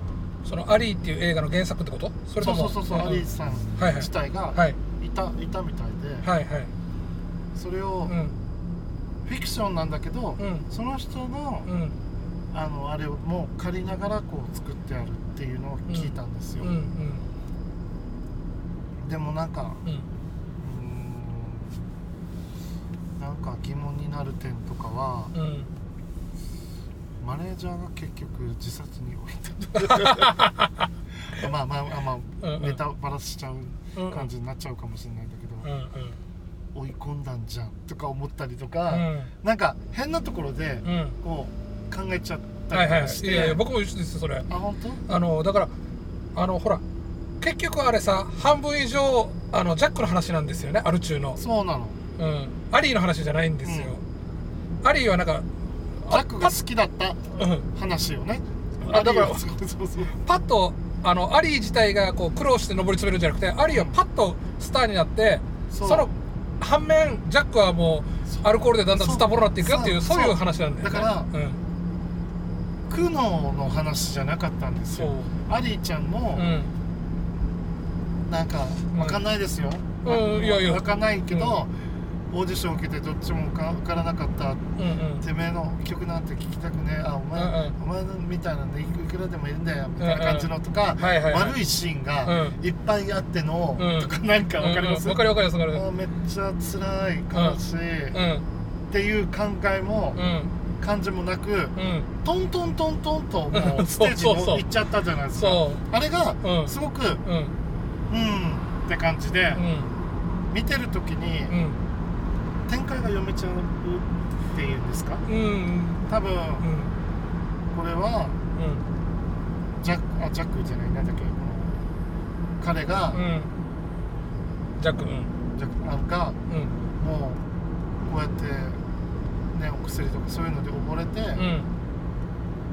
その「アリー」っていう映画の原作ってこと？それともそうそうそうそう、アリーさんはいはい自体がはい。いた,、い、たみたいで、はいはい。それを、うん。フィクションなんだけど、うん。その人の,、うん。あのあれをもう借りながらこう作ってあるっていうのを聞いたんですよ、うんうん。でもなんかうんうーんなんか疑問になる点とかは、うん。マネージャーが結局自殺に追いた まあまあまあまうんうん。あネタバラしちゃううん感じになっちゃうかもしれないんだけど、うん追い込んだんじゃんとか思ったりとか、うん。なんか変なところでうん。こう考えちゃったはいはいりとかして、いやいや僕も一緒ですよそれ。あ本当？あのだからあのほら結局あれさ半分以上あのジャックの話なんですよねアル中の。そうなのうん。アリーの話じゃないんですよ、アリーはなんかジャックが好きだったうん。話よね。あだからそうそうそう。パッとあのアリー自体がこう苦労して上り詰めるんじゃなくてアリーはパッとスターになってその反面ジャックはもうアルコールでだんだんズタボロになっていくよっていうそそうういう話なんだよね。だからうん。苦悩の話じゃなかったんですよ。アリーちゃんの、うん。なんかわかんないですよ、うん。いやいや。わかんないけど、オーディション受けてどっちもわからなかったうんうん。てめえの曲なんて聴きたくねえ。あお前、うんうん。お前のみたいなのいくらでもいるんだよみたいな感じのとか、はいはいはい。悪いシーンがういっぱいあっての、うん。とかなんかわかります、うんうん。わかるわかるわかるあめっちゃ辛い悲しい、っうん。ていう考えも、うん。感じもなく、うん。トントントントンとステージそうそうそう。も行っちゃったじゃないですか。そあれがうん。すごくうん。うん。って感じで、うん。見てる時にうん展開が読めちゃうっていうんですか？うん。多分うん。これはうジャックあジャックじゃないなんだっけ？彼が、ジャックうん。ジャックあがうん。もうこうやってねお薬とかそういうので溺れて、うん。